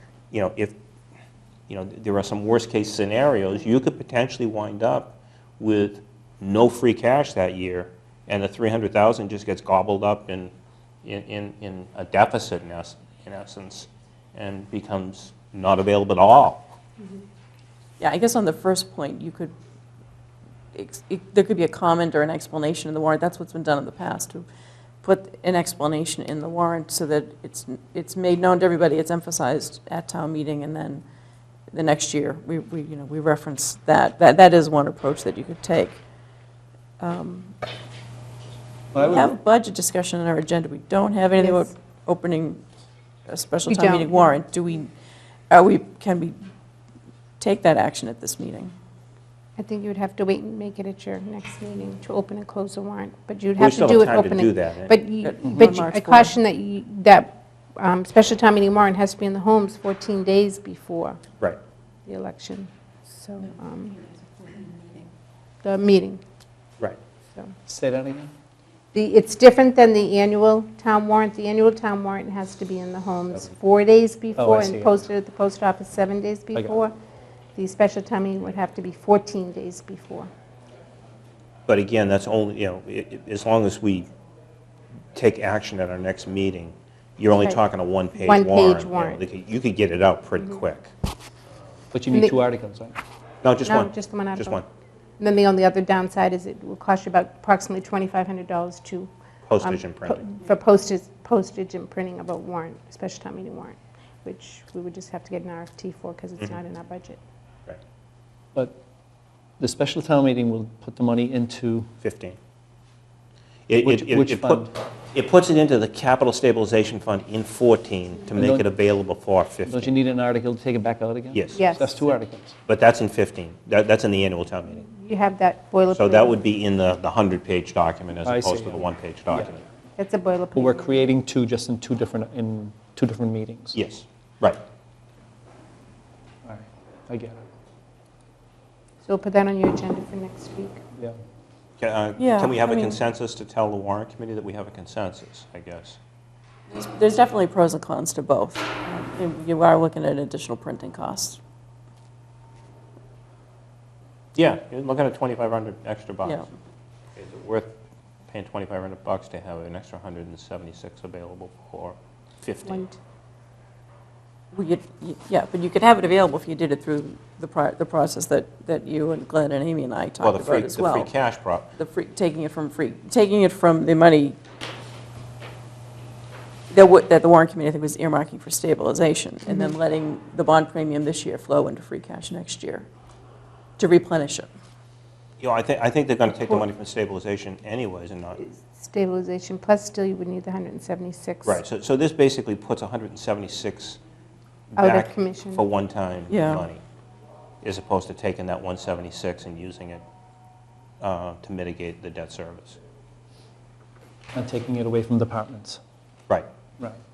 you know, if, you know, there are some worst-case scenarios, you could potentially wind up with no free cash that year, and the 300,000 just gets gobbled up in, in, in in a deficit in es- in essence, and becomes not available at all. Yeah, I guess on the first point, you could, ex- it- there could be a comment or an explanation in the warrant. That's what's been done in the past, to put an explanation in the warrant so that it's, it's made known to everybody, it's emphasized at town meeting, and then the next year, we, we, you know, we reference that. That, that is one approach that you could take. I We would- have budget discussion on our agenda. We don't have anything about Yes. opening a special We town meeting don't. warrant. Do we, are we, can we take that action at this meeting? I think you would have to wait and make it at your next meeting to open and close the warrant, but you'd We have to still do have it time to opening. do that. eh? But, you- At- on but you- March I 4th. caution that you, that um, special town meeting warrant has to be in the homes 14 days before Right. the election, so. um, The meeting, Right. so. Say that again? The, it's different than the annual town warrant. The annual town warrant has to be in the homes four days before Oh, see. and posted at the post office seven days got it. before. The special town meeting would have to be 14 days before. But again, that's only, you know, i- i- as long as we take action at our next meeting, you're only Right. talking a one-page warrant. One-page you know, warrant. Mm-hmm. they could- You could get it out pretty quick. But you And need the- two articles, right? No, just No, one. just the one Just article. one. And then the only other downside is it will cost you about approximately $2,500 to. um, Postage and po- printing. For postage, postage and printing of a warrant, special town meeting warrant, which we would just have to get an RFT for because Mm-hmm. it's not in our budget. Right. But the special town meeting will put the money into, 15. It- Which- it- it- which it put- fund? It puts it into the capital stabilization fund in 14 to make don't- it available for don't you 15. need an article to take it back out again? Yes. Yes. That's two articles. But that's in 15. That- That's in the annual town meeting. You have that boilerplate. So that would be in the the 100-page document as I opposed see. to the one-page document. That's a boilerplate. But we're creating two just in two different, in two different meetings. Yes, right. All right, I get it, So we'll put that on your agenda for next week. yeah. Can uh, Yeah, can we have I a mean- consensus to tell the warrant committee that we have a consensus, I guess? There's definitely pros and cons to both. Um, You- You are looking at additional printing costs. Yeah, you're looking at 2,500 extra Yeah. bucks. Is it worth paying 2,500 bucks to have an extra 176 available for 15? One- We could- y- Yeah, but you could have it available if you did it through the pri- the process that that you and Glenn and Amy and I Well, talked the free, about as the free well. cash prop, The free, taking it from free, taking it from the money that wa- that the warrant committee, I think, was earmarking for stabilization, and Mm-hmm. then letting the bond premium this year flow into free cash next year to replenish it. you know, I think, I think they're going to take the money from stabilization anyways and not, Stabilization, plus still you would need the 176. right, so, so this basically puts 176 Out of back commission. for one-time Yeah. money, as opposed to taking that 176 and using it uh, to mitigate the debt service. And taking it away from departments, Right. right.